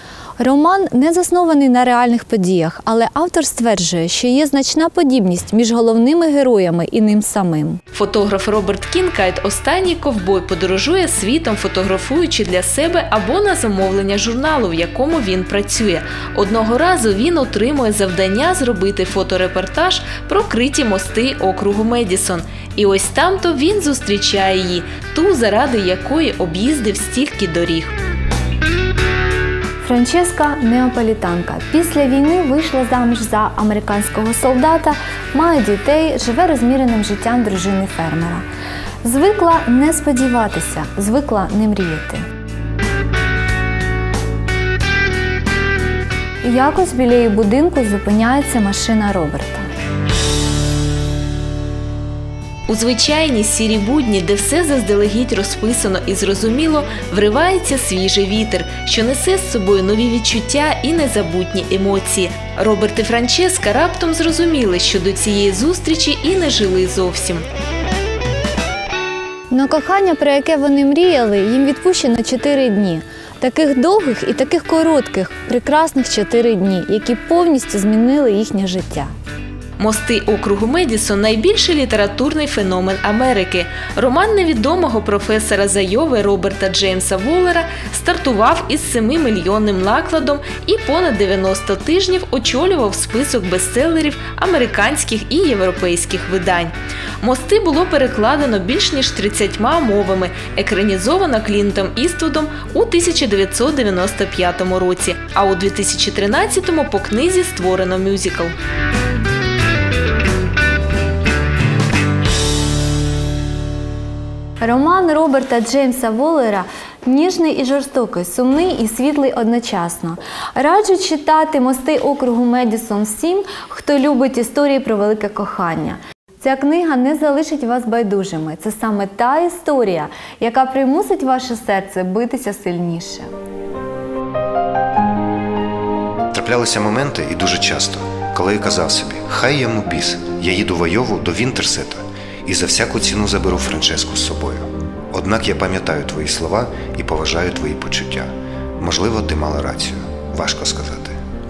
Роман не заснований на реальних подіях, але автор стверджує, що є значна подібність між головними героями і ним самим. Фотограф Роберт Кінкайт останній ковбой подорожує світом, фотографуючи для себе або на замовлення журналу, в якому він працює. Одного разу він отримує завдання зробити фоторепортаж про криті мости округу Медісон. І ось там-то він зустрічає її, ту, заради якої об'їздив стільки доріг. Франческа неаполітанка. Після війни вийшла заміж за американського солдата, має дітей, живе розміреним життям дружини фермера. Звикла не сподіватися, звикла не мріяти. Якось біля її будинку зупиняється машина Роберта. У звичайні сірі будні, де все заздалегідь розписано і зрозуміло, вривається свіжий вітер, що несе з собою нові відчуття і незабутні емоції. Роберт і Франческа раптом зрозуміли, що до цієї зустрічі і не жили зовсім. Но кохання, про яке вони мріяли, їм відпущено 4 дні. Таких довгих і таких коротких, прекрасних 4 дні, які повністю змінили їхнє життя. Мости округу Медісон найбільший літературний феномен Америки. Роман невідомого професора Зайови Роберта Джеймса Воллера стартував із 7-мільйонним накладом і понад 90 тижнів очолював список бестселерів американських і європейських видань. Мости було перекладено більш ніж 30 мовами, екранізовано Клінтом Іствудом у 1995 році, а у 2013 по книзі створено мюзикл. Роман Роберта Джеймса Воллера ніжний і жорстокий, сумний і світлий одночасно. Раджу читати мости округу Медісон всім, хто любить історії про велике кохання. Ця книга не залишить вас байдужими. Це саме та історія, яка примусить ваше серце битися сильніше. Траплялися моменти і дуже часто, коли я казав собі, хай йому біс, я їду в Айову до Вінтерсета і за всяку ціну заберу Франческу з собою. Однак я пам'ятаю твої слова і поважаю твої почуття. Можливо, ти мала рацію, важко сказати.